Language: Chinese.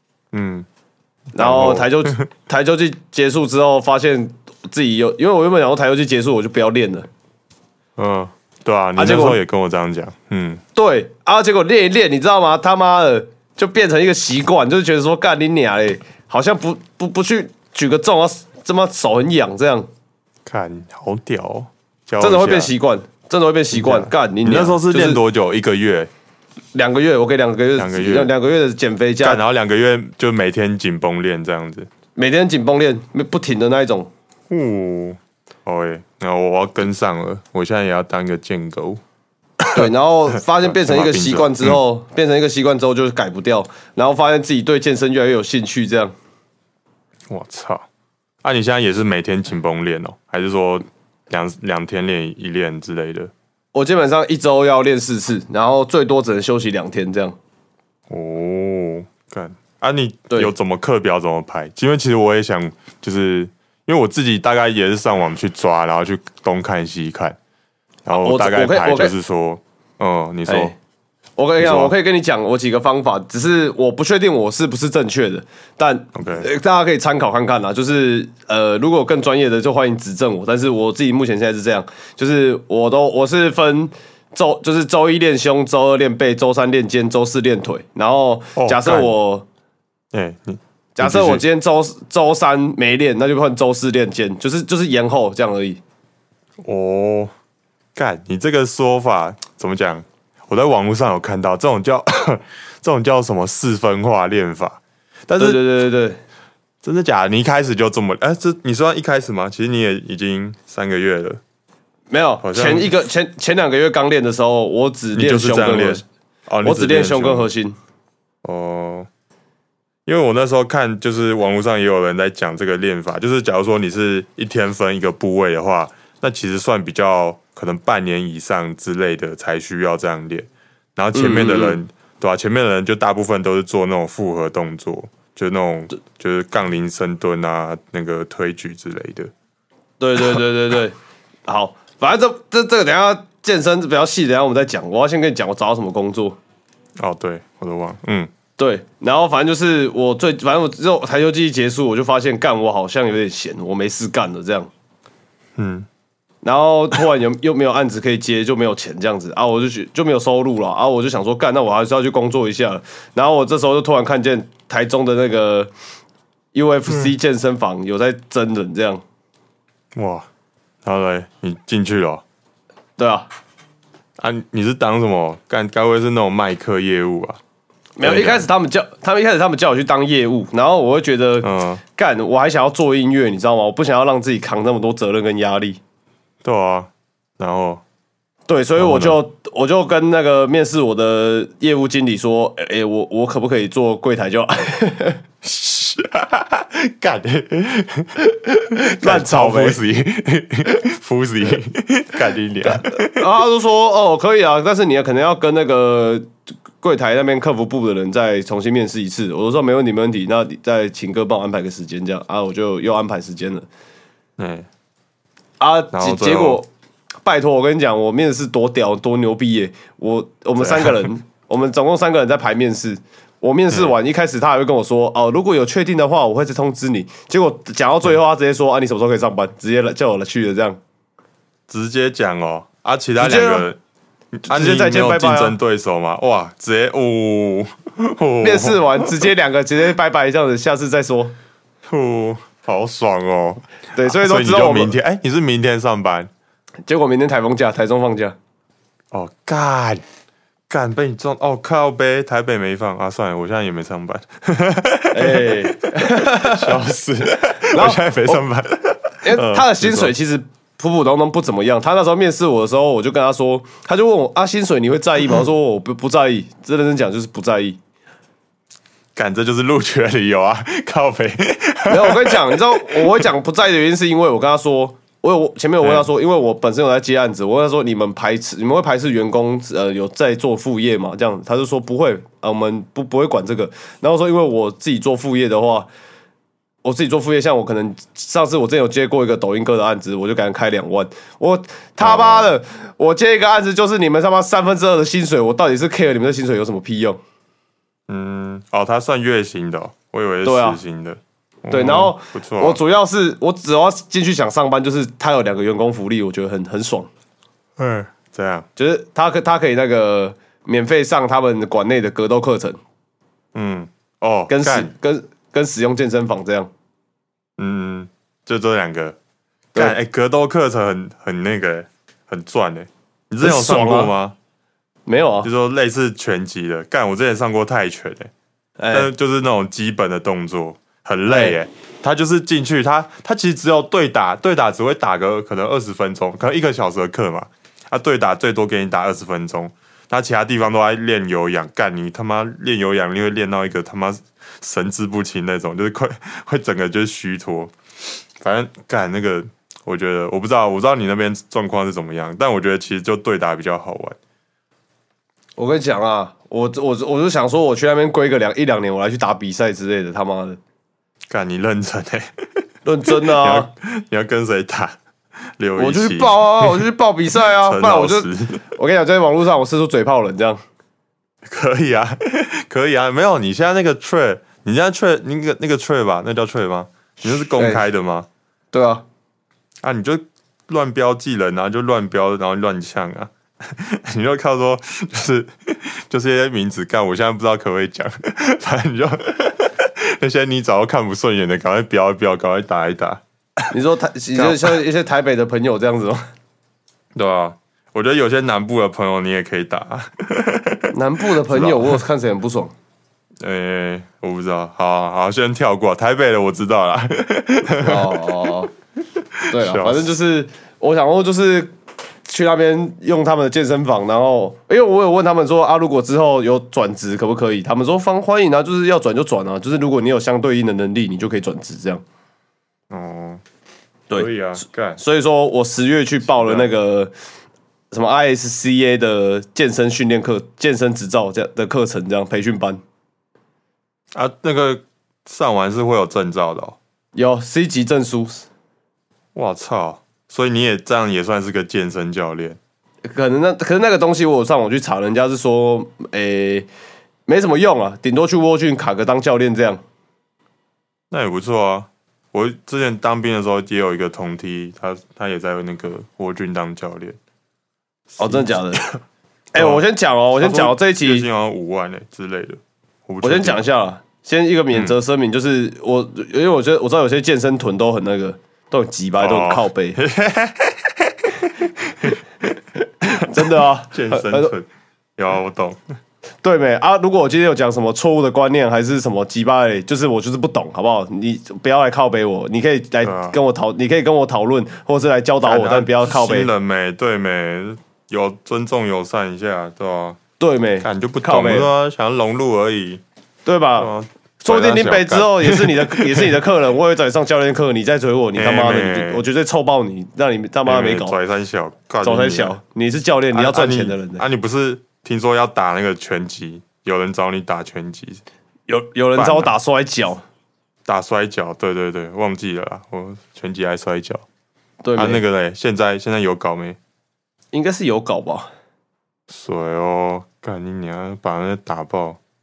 嗯，然后后 台球台球季结束之后，发现自己有，因为我原本想说台球季结束我就不要练了。嗯，对啊，你那结时果候也跟我这样讲，嗯，对啊，结果练一练，你知道吗？他妈的，就变成一个习惯，就是觉得说干你娘嘞，好像不不不去举个重啊，他妈手很痒这哦样，看好屌、哦，教真的我会一下啊变习惯，真的会变习惯。干你你娘那时候是就是练多久？一个月，两个月，我给两个月两个月两个月的减肥干加然后两个月就每天紧绷练这样子。每天紧绷练，没不停的那一种。哦，哦诶，那我要跟上了，我现在也要当个贱狗。对，然后发现变成一个先把病习惯之治好后，变成一个习惯之后就是改不掉，然后发现自己对健身越来越有兴趣，这样我操！啊，你现在也是每天紧绷练哦，还是说两两天练一练之类的？我基本上一周要练四次，然后最多只能休息两天这样。哦，干啊！你对有怎么课表怎么排？因为其实我也想，就是因为我自己大概也是上网去抓，然后去东看西看，然啊我后大概我可以排我可就以是说，嗯，你说哎我跟你讲，你说我可以跟你讲我几个方法，只是我不确定我是不是正确的，但 OK 呃大家可以参考看看啦。就是呃，如果有更专业的就欢迎指正我，但是我自己目前现在是这样，就是我都我是分周，就是周一练胸，周二练背，周三练肩，周四练腿，然后哦假设干我。哎，你假设你继续我今天周周三没练，那就换周四练肩，就是就是延后这样而已。哦，干，你这个说法怎么讲？我在网络上有看到这种叫 这种叫什么四分化练法，但对是对对对对，真的假的？你一开始就这么？哎、这你说一开始吗？其实你也已经三个月了，没有像前一个前前两个月刚练的时候，我只你练就是胸这样跟练核心，。哦，你我只练胸跟核。核心。哦，因为我那时候看，就是网络上也有人在讲这个练法，就是假如说你是一天分一个部位的话，那其实算比较可能半年以上之类的才需要这样练。然后前面的人，对吧、啊前面的人就大部分都是做那种复合动作，就那种就是杠铃深蹲啊，那个推举之类的。对对对对对， 好，反正这这这个等一下健身比较细，等一下我们再讲。我要先跟你讲我找到什么工作。哦，对，我都忘了。嗯，对，然后反正就是我最，反正我之后台球季一结束，我就发现干我好像有点闲，我没事干了这样。嗯，然后突然又又没有 案子可以接，就没有钱这样子啊，我就去就没有收入了啊，我就想说干，那我还是要去工作一下了。然后我这时候就突然看见台中的那个 UFC 健身房有在真人这样，哇，然后嘞，你进去了哦对啊，啊？你是当什么？干，该不会是那种卖课业务吧？没有，对一开始他们叫他们一开始他们叫我去当业务，然后我会觉得，嗯干，我还想要做音乐，你知道吗？我不想要让自己扛那么多责任跟压力。对啊，然后对，所以然后我呢就我就跟那个面试我的业务经理说，诶、诶我我可不可以做柜台就 干，烂草莓夫妻， 夫 妻，干你 娘！然后他就说，哦，可以啊，但是你可能要跟那个柜台那边客服部的人再重新面试一次。我就说没问题，没问题，那你再请哥帮我安排个时间这样啊，我就又安排时间了。嗯，啊，然后结最结后果，拜托我跟你讲，我面试多屌多牛逼耶！我我们三个啊人， 我们总共三个人在排面试。我面试嗯完、一开始他还会跟我说，哦，如果有确定的话，我会再通知你。结果讲到最后，他直接说，啊，你什么时候可以上班？直接来叫我来去了这样。哦直接讲哦，啊，其他直接两啊个人，啊，直接你再见没有拜拜竞啊争对手吗？哇，直接哦，哦 面试完直接两个直接拜拜这样子，下次再说。哦，好爽哦！对，所以说你之后就我明们天，哎，你是明天上班？结果明天台风假，台中 放假。哦，干干被你撞哦，靠呗，台北没放啊，算了，我现在也没上 班，哎、笑死，后我现在没上班，因为他的薪你说水其实普普通通不怎么样。他那时候面试我的时候，我就跟他说，他就问我啊，薪水你会在意吗？我说我不不在意，这认真讲就是不在意。干这就是录取的理由啊，靠呗， 没有，我跟你讲，你知道我会讲不在意的原因，是因为我跟他说。我有我前面我问他说，因为我本身有在接案子，我问他说你们排斥你们会排斥员工呃有在做副业吗？这样他就说不会，啊，我们不不会管这个。然后我说因为我自己做副业的话，我自己做副业，像我可能上次我之前有接过一个抖音哥的案子，我就敢开两万。我他妈的，我接一个案子就是你们他妈三分之二的薪水，我到底是 care 你们的薪水有什么屁用？嗯，哦，他算月薪的哦、我以为对啊是时薪的，对，嗯然后不错啊、我主要是我只要进去想上班，就是他有两个员工福利，我觉得很很爽，嗯，这样，就是他可他可以那个免费上他们馆内的格斗课程，嗯，哦，跟使干，跟跟使用健身房这样。嗯，就这两个，对干，哎、格斗课程很很那个、欸很赚哎、你之前有很爽上啊过吗？没有啊就，说类似拳击的，干，我之前上过泰拳哎、哎、但是就是那种基本的动作，很累耶。他就是进去，他他其实只有对打，对打只会打个可能二十分钟，可能一个小时的课嘛。他对打最多给你打二十分钟，他其他地方都在练有氧，干你他妈练有氧，你会练到一个他妈神志不清那种，就是快 会整个就是虚脱。反正干那个，我觉得我不知道，我不知道你那边状况是怎么样，但我觉得其实就对打比较好玩。我跟你讲啊，我我我就想说，我去那边归个两一两年，我来去打比赛之类的，他妈的，干你认真哎、认真的啊，你要跟谁打？刘我一就去奇报啊，我就去报比赛啊，陈不然老我就师。 我跟你讲，在网络上我四处嘴炮人这样。可以啊， 可以啊，没有，你现在那个 trade，你现在 trade 那个那个 trade 吧，那叫 trade 吗？你那是公开的吗？对啊，啊，你就乱标记人啊，就乱标，然后乱呛啊， 你就靠说就是就是一些名字干，我现在不知道可不可以讲， 反正你就那些你找到看不顺眼的，赶快标一标，赶快打一打，你 说台，你就像一些台北的朋友这样子吗？对吧、啊我觉得有些南部的朋友你也可以打、 南部的朋友，我有看谁很不爽。呃、我不知道，好好好，先跳过台北的，我知道啦。 哦哦，对了笑，死反正就是我想说，就是去那边用他们的健身房，然后因为我有问他们说啊，如果之后有转职可不可以？他们说方欢迎啊，就是要转就转啊，就是如果你有相对应的能力，你就可以转职这样。哦，对可以啊，干。所以说我十月去报了那个什么 ISCA 的健身训练课、健身执照这样的课程，这样培训班啊，那个上完是会有证照的、哦。有 C 级证书，我操！所以你也这样也算是个健身教练可能那可是那个东西，我有上网去查，人家是说，诶、没什么用啊，顶多去沃郡卡个当教练这样。那也不错啊。我之前当兵的时候也有一个同梯，他他也在那个国军当教练，哦，真的假的？哎、我先讲哦，我我先讲哦，这一月期薪好像五万嘞、欸之类的。我不我确定先讲一下啦，先一个免责嗯声明，就是我，因为我觉得我知道有些健身臀都很那个，都很急哦吧，都很 靠背，真的啊，健身很存，有啊，我懂。对没啊？如果我今天有讲什么错误的观念，还是什么鸡巴嘞，就是我就是不懂，好不好？你不要来靠背我，你可以来啊跟我讨，你可以跟我讨论，或是来教导我，但不要靠背新。人没对没，有尊重友善一下，对吧、对没？看你哦就不靠懂背对，啊，想要融入而已，对对吧？吧？说不定你林北之后也是你啊的，也是你的客人，我也找你上教练课，你再追我，你他妈的，哎你就我绝对臭爆你，让你他妈的没搞。拽三小，干早你才啊小，你是教练，你要赚钱的人呢、啊你啊你不是听说要打那个拳击？有人找你打拳击，有有人找我打摔跤，打摔跤，对对对，忘记了啦，我拳击还摔跤。对啊，没那个嘞，现在现在有搞没？应该是有搞吧？水哦，干你娘，把人家打爆！